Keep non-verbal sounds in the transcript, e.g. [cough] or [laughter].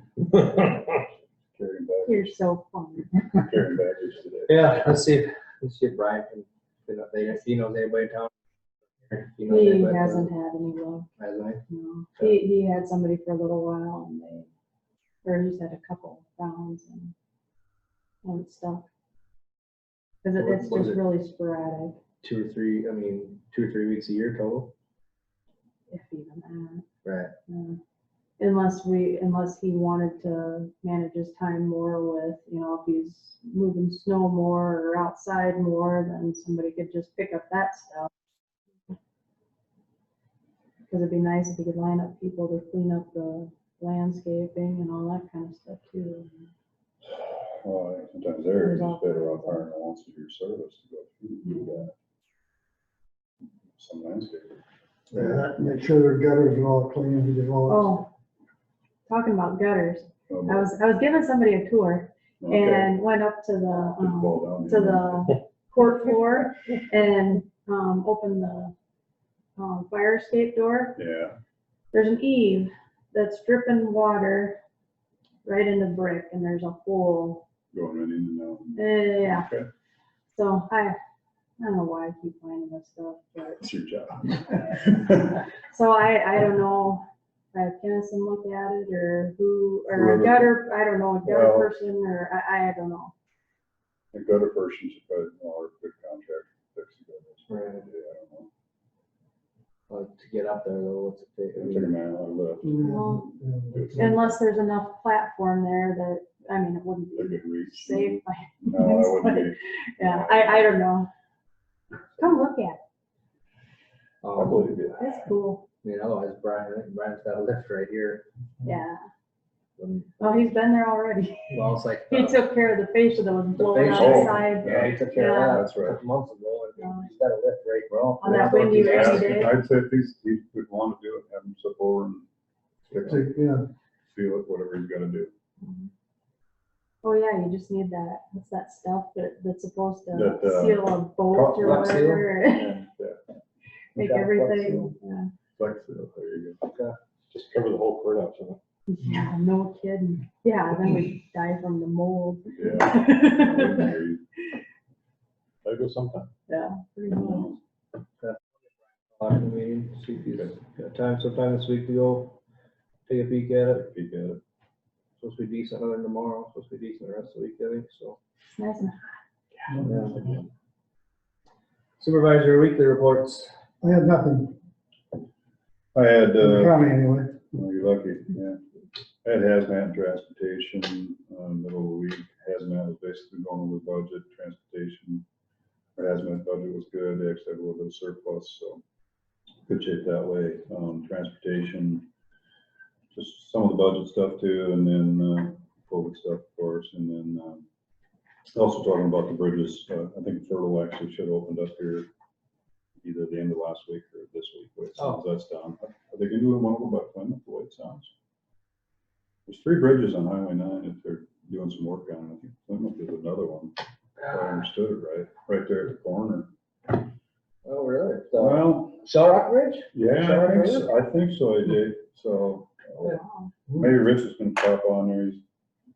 okay. Carrying bag, You're so funny. carrying baggage today. Yeah, let's see, if- let's see if Brian can, you know, they, if he knows anybody in town. If He knows He anybody. hasn't had any luck, Hasn't he? no. He, he had somebody for a little while and they, or he's had a couple rounds and, and stuff. Cause it- it's Was just it- really sporadic, Two or three, I mean, two or three weeks a year total. if even that. Right. yeah. uh, Unless we, unless he wanted to manage his time more with, you know, if he's moving snow more or outside more, then somebody could just pick up that stuff. Cause it'd be nice if he could line up people to clean up the landscaping and all that kind of stuff too. Well, I think sometimes they're just better off hiring a once a year service to go through Mm-hmm. and do that. Some landscaper. Yeah, Make sure their gutters are all clean, because all, Oh, talking about gutters, Oh, I was, I was giving somebody a tour okay. and went up to the, Just um, fall down to here. [laughs] the court floor and um, open the um, fire escape door. Yeah, There's an eave that's dripping water right into brick, and there's a hole. going right in and out. Eh, Yeah. Okay. So I, I don't know why I keep finding this stuff, but It's your job. [laughs] so I, I don't know. if I have Kennison look at it, or who, or Whoever. a gutter, I don't know, a gutter Well- person, or I, I don't know. The gutter person should probably, or good contractor fix the gutters. Right. Yeah, I don't know. Well, to get up there though, what's it take? I It'll take a mean, man out left. Well- yeah. Unless there's enough platform there that, I mean, it wouldn't They be could reach. safe by No, I wouldn't be. [laughs] Yeah, I, I don't know. Come look at it. I um, believe you. It's cool. I mean, otherwise Brian, I think Brian's got a lift right here. Yeah. When, Oh, he's been there already. [laughs] well, it's like. He took care of the fascia that was blowing fascia. out the Oh. side Yeah, he took care of that. That's right. couple Months ago, and he's got a lift right, well. Um, On that windy Yeah, rainy day. I'd say if he's, he would want to do it, have him slip over and fix it, Take- Yeah, seal it, whatever he's gotta do. Oh, yeah, you just need that, what's that stuff that, that's supposed to That, uh, seal a bolt caulk- or rock seal? whatever, [laughs] And, uh, make Yeah, caulk everything. Flex seal, there you go. Just cover the whole courthouse in it. yeah. Yeah, no kidding. Yeah, then we die from the mold. [laughs] Yeah. Yeah, There goes something. pretty much. Lock the meeting, see if he's got time sometime this week to go take a peek at it. He did it. Supposed to be decent other than tomorrow, supposed to be decent the rest of the week, I think, so. It's nice and Yeah. Supervisor weekly reports. I had nothing, I had, in the uh, county anyway. well, you're lucky, yeah. I had hazmat and transportation, uh, middle of the week, hazmat was basically going over budget, transportation. Our hazmat budget was good, they actually had a little bit of surplus, so good shape that way, um, transportation. Just some of the budget stuff too, and then, uh, COVID stuff, of course, and then, um, also talking about the bridges, uh, I think Fertile actually should have opened up here either the end of last week or this week, but it sounds that's down. Are they gonna do one over by Plymouth, the way it sounds? There's three bridges on Highway nine if they're doing some work on it. I think Plymouth is another one, if I understood it right, right there at the corner. Oh, really? So, Well, Shell Rock Ridge? yeah, I think so, I think so, I did, so. uh, wow. Maybe Rich is gonna pop on there, he's